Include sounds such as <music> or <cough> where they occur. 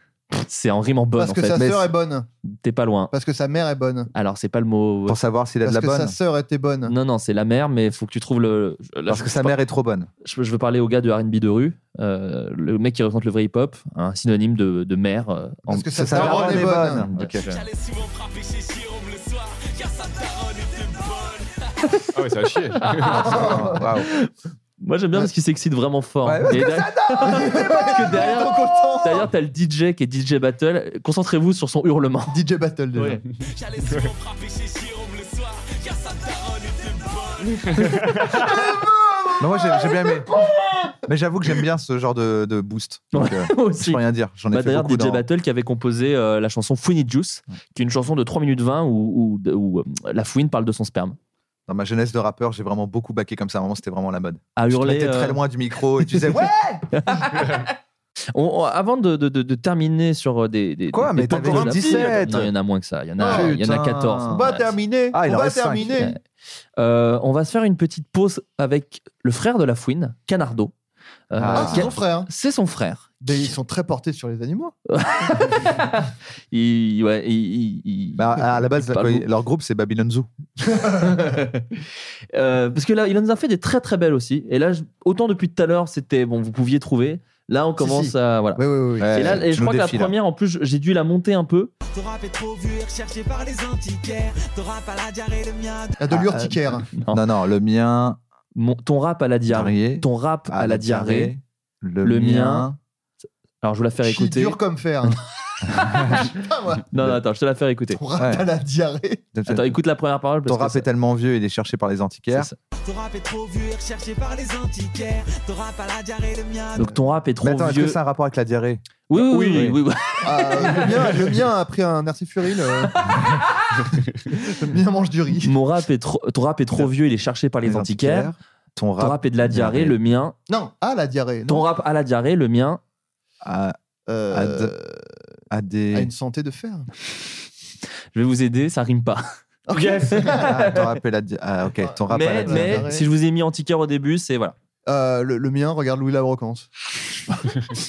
C'est en rime en bonne, Parce en que fait. sa Mais sœur c'est- est bonne. T'es pas loin. Parce que sa mère est bonne. Alors, c'est pas le mot. Pour savoir s'il a Parce de la que sa bonne. sœur était bonne. Non, non, c'est la mère, mais faut que tu trouves le. Parce que sa mère est trop bonne. Je, je veux parler au gars de RB de rue, euh, le mec qui représente le vrai hip-hop, un synonyme de, de mère. euh, en- que sa daronne est bonne. Ok. J'allais souvent frapper chez Jérôme le soir. Car sa daronne était bonne. Ah ouais, ça va chier. Ah, <laughs> Moi, j'aime bien parce qu'il s'excite vraiment fort. Et derrière- parce que derrière, derrière, t'as le DJ qui est DJ Battle. Concentrez-vous sur son hurlement. <laughs> DJ Battle, déjà. J'allais souvent frapper chez Jérôme le soir. Car sa daronne était bonne. <laughs> Mais moi, j'ai j'ai bien aimé. Mais j'avoue que j'aime bien ce genre de, de boost. Donc, <laughs> euh, Je peux rien dire. J'en ai Bah, fait D'ailleurs, beaucoup DJ dans- Battle qui avait composé euh, la chanson Fouine It Juice, qui est une chanson de 3 minutes 20 où, où- où, euh, la fouine parle de son sperme. Dans ma jeunesse de rappeur, j'ai vraiment beaucoup baqué comme ça. À un moment, c'était vraiment la mode. À tu te hurler, mettais euh, très loin du micro et <laughs> tu disais ouais. On- on- avant de, de- de- de terminer sur euh, des. des Quoi, des- mais des t'avais portes de la- 17. Non, Il y en a moins que ça. Il y en a, il y en a Putain. 14. On va terminer. Ah, il en va reste cinq. terminer. Euh, on va se faire une petite pause avec le frère de la fouine, Canardo. Euh, Ah, c'est Ca- son frère. hein. C'est son frère. Mais ils sont très portés sur les animaux. Il, ouais, il- il- il- Bah, à la <laughs> base, il parle quoi, beaucoup. leur groupe, c'est Babylon Zoo. Euh, parce que là, il nous a fait des très très belles aussi. Et là, je- autant depuis tout à l'heure, c'était bon, vous pouviez trouver. Là, on commence si. à voilà. Oui, oui, oui. et là, Ouais, et tu je nous crois que la hein. défiles, hein. là. première, en plus, j'ai dû la monter un peu. Ton rap est trop vu et recherché par les antiquaires. Ton rap à la diarrhée, le mien. Ah, de Ah, l'urticaire. Non. non, le mien. euh, Mon- ton rap à la diarrhée, Diarrhée. ton rap Ah, à, la diarrhée. Le, Le mien. Alors, je vous la faire Chie écouter. dur comme fer. Putain, moi. Non, <laughs> non, attends, je te la faire écouter. Ah Pour Ouais. à la <laughs> diarrhée. Attends, écoute la première parole. Parce Ton que rap ça- est tellement vieux, il est cherché par les antiquaires. c'est ça. Ton rap est trop vu et recherché par les antiquaires. Ton rap à la diarrhée, le mien. Donc, ton rap est trop Mais attends, est-ce vieux. que c'est un rapport avec la diarrhée Oui, oui, oui, oui, oui, oui. Ah, le, mien, le mien a pris un artifuril. <laughs> euh. le mien mange du <laughs> riz. Mon rap est trop, ton rap est trop vieux, il est cherché par les, antiquaires. Ton Ton rap. rap est de la diarrhée, le mien. Non, à la diarrhée. Ton Non. rap à la diarrhée, le mien. à- Euh, à de- à à des. une santé de fer. Je vais vous aider, ça rime pas. <laughs> Ah, ton rap est la di- ah, ok, ton rap à la mais diarrhée. mais diarrhée. si je vous ai mis antiquaire au début, c'est voilà. Euh, le, le mien, regarde Louis Labrocance.